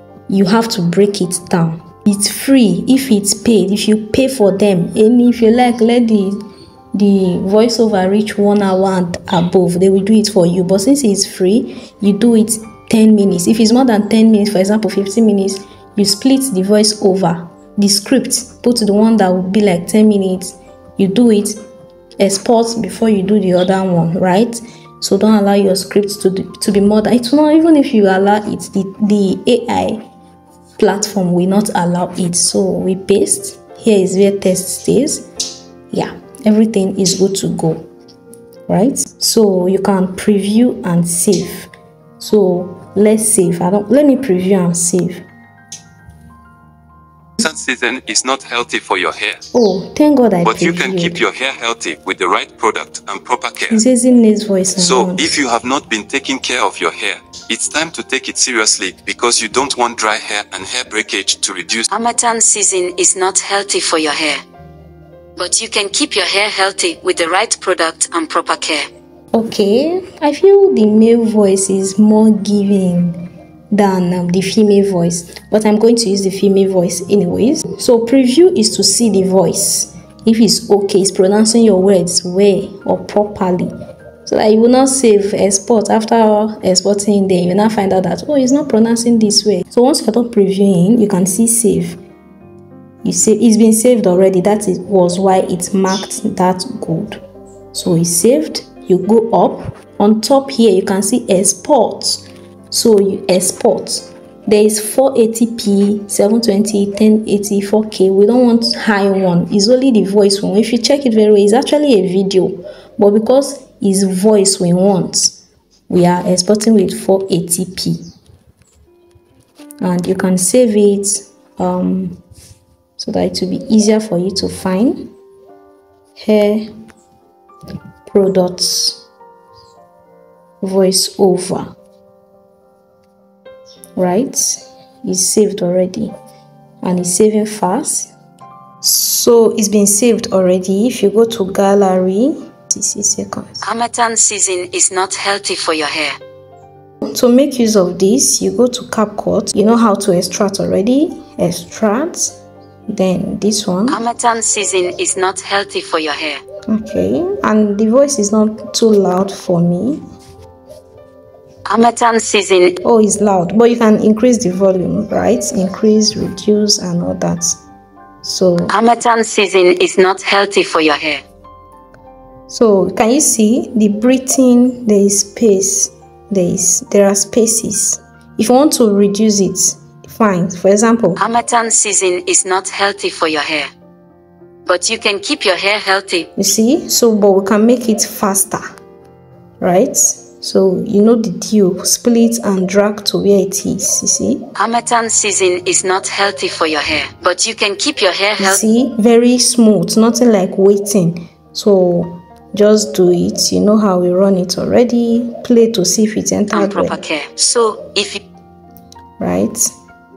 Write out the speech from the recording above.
you have to break it down. It's free if it's paid. If you pay for them, and if you like, let the the voiceover reach one hour and above, they will do it for you. But since it's free, you do it 10 minutes. If it's more than 10 minutes, for example, 15 minutes, you split the voice over the script, put the one that would be like 10 minutes, you do it, export before you do the other one, right? So don't allow your script to, to be more than it's not even if you allow it, the, the AI platform will not allow it. So we paste. Here is where test stays. Yeah, everything is good to go. Right? So you can preview and save. So let's save. I don't let me preview and save. Sun season is not healthy for your hair. Oh, thank God I But you can previewed. keep your hair healthy with the right product and proper care. It's using Nate's voice. So, around. if you have not been taking care of your hair, it's time to take it seriously because you don't want dry hair and hair breakage to reduce. Harmattan season is not healthy for your hair. But you can keep your hair healthy with the right product and proper care. Okay, I feel the male voice is more giving than um, the female voice, but I'm going to use the female voice anyways. So, preview is to see the voice if it's okay, it's pronouncing your words well or properly. So that you will not save export after exporting, then you will not find out that oh, it's not pronouncing this way. So, once you're done previewing, you can see save. It's been saved already. That is, was why it marked that gold So it's saved. You go up on top here. You can see export. So you export. There is 480p, 720, 1080, 4K. We don't want high one. It's only the voice one. If you check it very well, it's actually a video, but because it's voice we want, we are exporting with 480p. And you can save it um, so that it will be easier for you to find hair products. Voice over right? It's saved already. And it's saving fast. So it's been saved already. If you go to gallery 60 seconds Harmattan season is not healthy for your hair. to make use of this you go to CapCut. You know how to extract already? Extract then this one. Harmattan season is not healthy for your hair. okay. And the voice is not too loud for me. Harmattan season oh it's loud but you can increase the volume right? Increase reduce and all that. So Harmattan season is not healthy for your hair. so can you see the breathing? There is space. There is there are spaces. If you want to reduce it fine for example Harmattan season is not healthy for your hair. But you can keep your hair healthy. you see so but we can make it faster right so you know the deal split and drag to where it is you see Harmattan season is not healthy for your hair. But you can keep your hair you healthy. see very smooth nothing like waiting so just do it you know how we run it already play to see if it and proper well care. So if you, right